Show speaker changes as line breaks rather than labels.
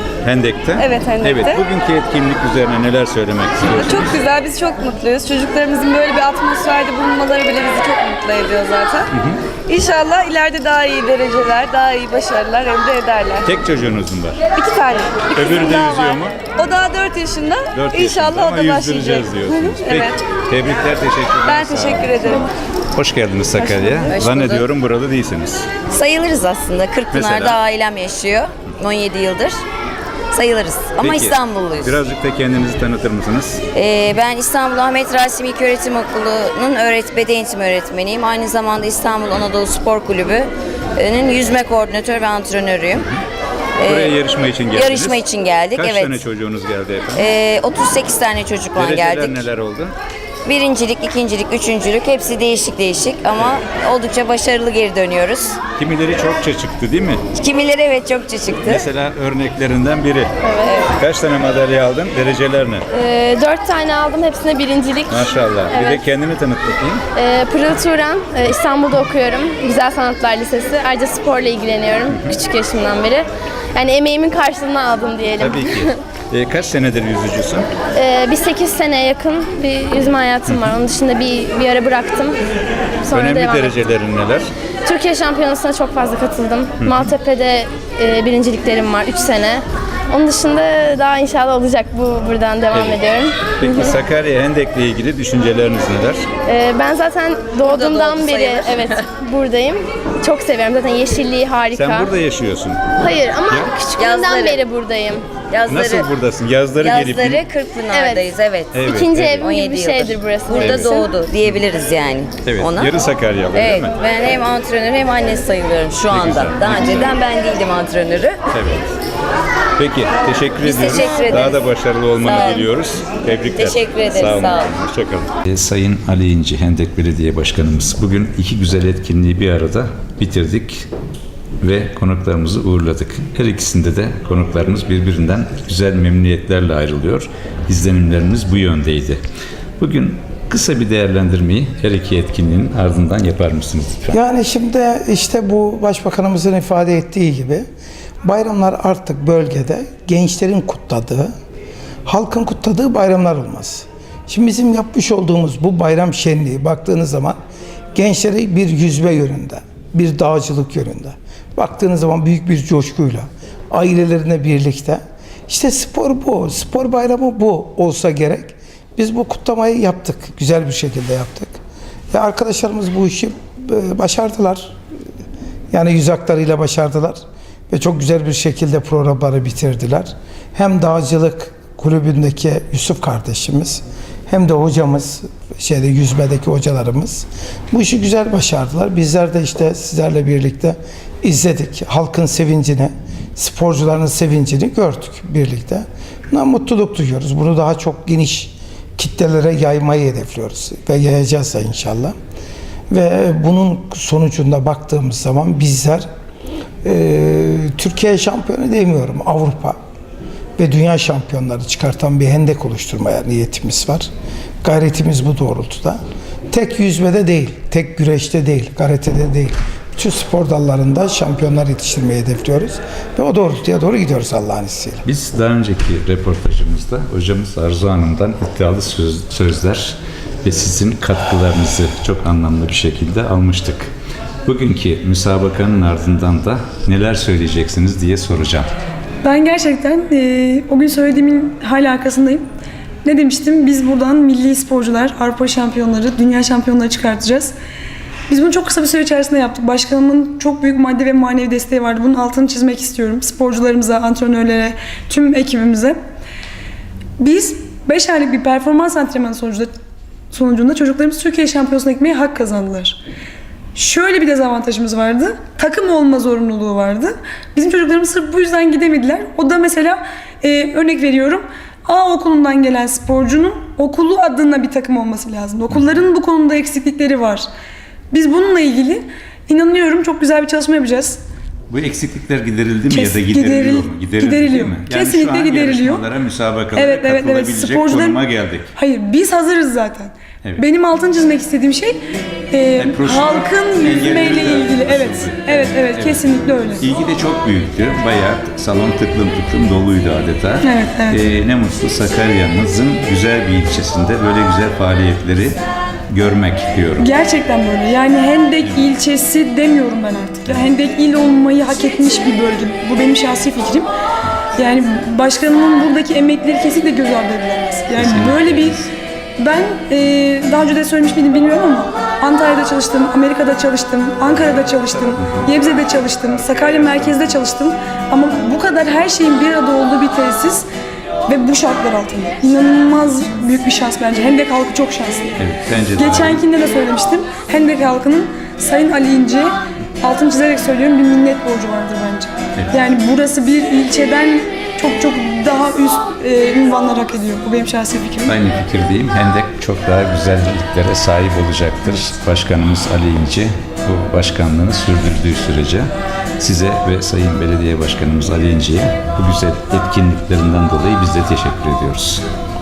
Hendek'te.
Evet, Hendek'te.
Evet, bugünkü etkinlik üzerine neler söylemek istiyorsunuz?
Çok güzel, biz çok mutluyuz. Çocuklarımızın böyle bir atmosferde bulunmaları bile bizi çok mutlu ediyor zaten. İnşallah ileride daha iyi dereceler, daha iyi başarılar elde ederler.
Tek çocuğunuz mu var?
İki tane.
Öbürü de yüzüyor
var.
mu?
O daha 4 yaşında.
Dört
İnşallah
yaşında
o da başlayacak.
diyorsunuz. Peki,
Evet.
tebrikler, teşekkürler.
Ben teşekkür ederim.
Hoş geldiniz Sakarya.
Hoş
Zannediyorum burada değilsiniz.
Sayılırız aslında. Kırkpınar'da
Mesela?
ailem yaşıyor. 17 yıldır. Sayılırız. Ama
Peki,
İstanbulluyuz.
Birazcık da kendinizi tanıtır mısınız?
Ee, ben İstanbul Ahmet Rasim İlköğretim Okulu'nun öğret beden eğitimi öğretmeniyim. Aynı zamanda İstanbul Anadolu Spor Kulübü'nün yüzme koordinatör ve antrenörüyüm.
Buraya yarışma için geldiniz.
Ee, Yarışma için geldik.
Kaç
evet.
tane çocuğunuz geldi efendim?
Ee, 38 tane çocukla
Dereceler
geldik.
neler oldu?
Birincilik, ikincilik, üçüncülük hepsi değişik değişik ama oldukça başarılı geri dönüyoruz.
Kimileri çokça çıktı değil mi?
Kimileri evet çokça çıktı.
Mesela örneklerinden biri. Kaç tane madalya aldın? Dereceler ne?
Ee, dört tane aldım. Hepsine birincilik.
Maşallah. Bir de
Evet.
kendini tanıt bakayım.
Ee, Pırıl Turan. Ee, İstanbul'da okuyorum. Güzel Sanatlar Lisesi. Ayrıca sporla ilgileniyorum. Küçük yaşımdan beri. Yani emeğimin karşılığını aldım diyelim.
Tabii ki. Ee, kaç senedir yüzücüsün?
Ee, bir 8 seneye yakın bir yüzme hayatım var. Onun dışında bir, bir ara bıraktım. Sonra
Önemli
devam ettim.
derecelerin neler?
Türkiye Şampiyonası'na çok fazla katıldım. Maltepe'de e, birinciliklerim var 3 sene. Onun dışında daha inşallah olacak. Bu buradan devam
Evet.
ediyorum.
Peki Sakarya Hendek'le ilgili düşünceleriniz neler?
Ee, ben zaten doğduğumdan
doğdu
beri
sayılır.
evet buradayım. Çok seviyorum zaten yeşilliği harika.
Sen burada yaşıyorsun.
Hayır ama
Ya.
küçüklüğümden
Yazları.
beri buradayım.
Yazları,
Nasıl buradasın? Yazları, gelip
yazları Kırkpınar'dayız evet.
Evet,
İkinci
evet.
evim
17
gibi bir
yıldır.
şeydir burası.
Burada
için.
doğdu diyebiliriz yani
Evet.
ona.
Yarı Sakaryalı değil
Evet,
mi?
ben hem antrenör hem annesi sayılıyorum şu anda.
güzel,
Daha
ne güzel.
önceden ben değildim antrenörü.
Evet. Peki, teşekkür
Biz
ediyoruz.
teşekkür ederiz.
Daha da başarılı olmanı
Sağ olun.
diliyoruz. Tebrikler.
Teşekkür ederiz,
Sağ olun.
sağ olun.
Hoşçakalın. Sayın Ali İnci, Hendek Belediye Başkanımız. Bugün iki güzel etkinliği bir arada bitirdik ve konuklarımızı uğurladık. Her ikisinde de konuklarımız birbirinden güzel memnuniyetlerle ayrılıyor. İzlenimlerimiz bu yöndeydi. Bugün kısa bir değerlendirmeyi her iki etkinliğin ardından yapar mısınız lütfen?
Yani şimdi işte bu başbakanımızın ifade ettiği gibi bayramlar artık bölgede gençlerin kutladığı, halkın kutladığı bayramlar olmaz. Şimdi bizim yapmış olduğumuz bu bayram şenliği baktığınız zaman gençleri bir yüzme yönünde, bir dağcılık yönünde. Baktığınız zaman büyük bir coşkuyla, ailelerine birlikte. İşte spor bu, spor bayramı bu olsa gerek. Biz bu kutlamayı yaptık, güzel bir şekilde yaptık. Ve arkadaşlarımız bu işi e, başardılar. Yani yüz haklarıyla başardılar. Ve çok güzel bir şekilde programları bitirdiler. Hem dağcılık kulübündeki Yusuf kardeşimiz hem de hocamız, şeyde yüzmedeki hocalarımız bu işi güzel başardılar. Bizler de işte sizlerle birlikte izledik. Halkın sevincini, sporcuların sevincini gördük birlikte. Buna mutluluk duyuyoruz. Bunu daha çok geniş kitlelere yaymayı hedefliyoruz ve yayacağız da inşallah. Ve bunun sonucunda baktığımız zaman bizler e, Türkiye şampiyonu demiyorum Avrupa ve dünya şampiyonları çıkartan bir hendek oluşturmaya niyetimiz var. Gayretimiz bu doğrultuda. Tek yüzmede değil, tek güreşte değil, karatede değil. Bütün spor dallarında şampiyonlar yetiştirmeyi hedefliyoruz. Ve o doğrultuya doğru gidiyoruz Allah'ın izniyle.
Biz daha önceki röportajımızda hocamız Arzu Hanım'dan iddialı söz- sözler ve sizin katkılarınızı çok anlamlı bir şekilde almıştık. Bugünkü müsabakanın ardından da neler söyleyeceksiniz diye soracağım.
Ben gerçekten eee, o gün söylediğimin hala arkasındayım. Ne demiştim? Biz buradan milli sporcular, Avrupa şampiyonları, dünya şampiyonları çıkartacağız. Biz bunu çok kısa bir süre içerisinde yaptık. Başkanımın çok büyük maddi ve manevi desteği vardı. Bunun altını çizmek istiyorum. Sporcularımıza, antrenörlere, tüm ekibimize. Biz 5 aylık bir performans antrenmanı sonucunda, sonucunda çocuklarımız Türkiye şampiyonasına gitmeye hak kazandılar. Şöyle bir dezavantajımız vardı. Takım olma zorunluluğu vardı. Bizim çocuklarımız sırf bu yüzden gidemediler. O da mesela e, örnek veriyorum. A okulundan gelen sporcunun okulu adına bir takım olması lazım. Okulların bu konuda eksiklikleri var. Biz bununla ilgili inanıyorum çok güzel bir çalışma yapacağız.
Bu eksiklikler giderildi mi
Kes-
ya da gideriliyor
gideril-
mu? Giderildi
gideriliyor.
mi? Yani
Kesinlikle
şu an
gideriliyor.
yarışmalara, müsabakalara
Evet, evet, evet. Sporcuların-
konuma geldik.
Hayır biz hazırız zaten.
Evet.
Benim altını çizmek istediğim şey e,
profesyonel
halkın yüzmeyle ilgili. Evet,
usulü.
evet, evet, kesinlikle öyle.
İlgi de çok büyüktü. Bayağı salon tıklım tıklım doluydu adeta.
Evet, evet.
Ee, ne mutlu Sakarya'mızın güzel bir ilçesinde böyle güzel faaliyetleri görmek diyorum.
Gerçekten böyle. Yani Hendek ilçesi demiyorum ben artık. Ya Hendek il olmayı hak etmiş bir bölge. Bu benim şahsi fikrim. Yani başkanımın buradaki emekleri kesinlikle göz ardı edilemez. Yani
Kesinlikle.
böyle bir ben e, daha önce de söylemiş miydim bilmiyorum ama Antalya'da çalıştım, Amerika'da çalıştım, Ankara'da çalıştım, Gebze'de çalıştım, Sakarya merkezde çalıştım. Ama bu kadar her şeyin bir arada olduğu bir tesis ve bu şartlar altında. İnanılmaz büyük bir şans bence. Hendek halkı çok şanslı.
Evet, bence de.
Geçenkinde de söylemiştim. Hendek halkının Sayın Ali İnce altını çizerek söylüyorum bir minnet borcu vardır bence.
Evet.
Yani burası bir ilçeden çok çok daha üst e, ünvanlar hak ediyor. Bu benim şahsi fikrim.
Aynı fikirdeyim. Hendek çok daha güzelliklere sahip olacaktır. Başkanımız Ali İnci bu başkanlığını sürdürdüğü sürece size ve Sayın Belediye Başkanımız Ali İnci'ye bu güzel etkinliklerinden dolayı biz de teşekkür ediyoruz.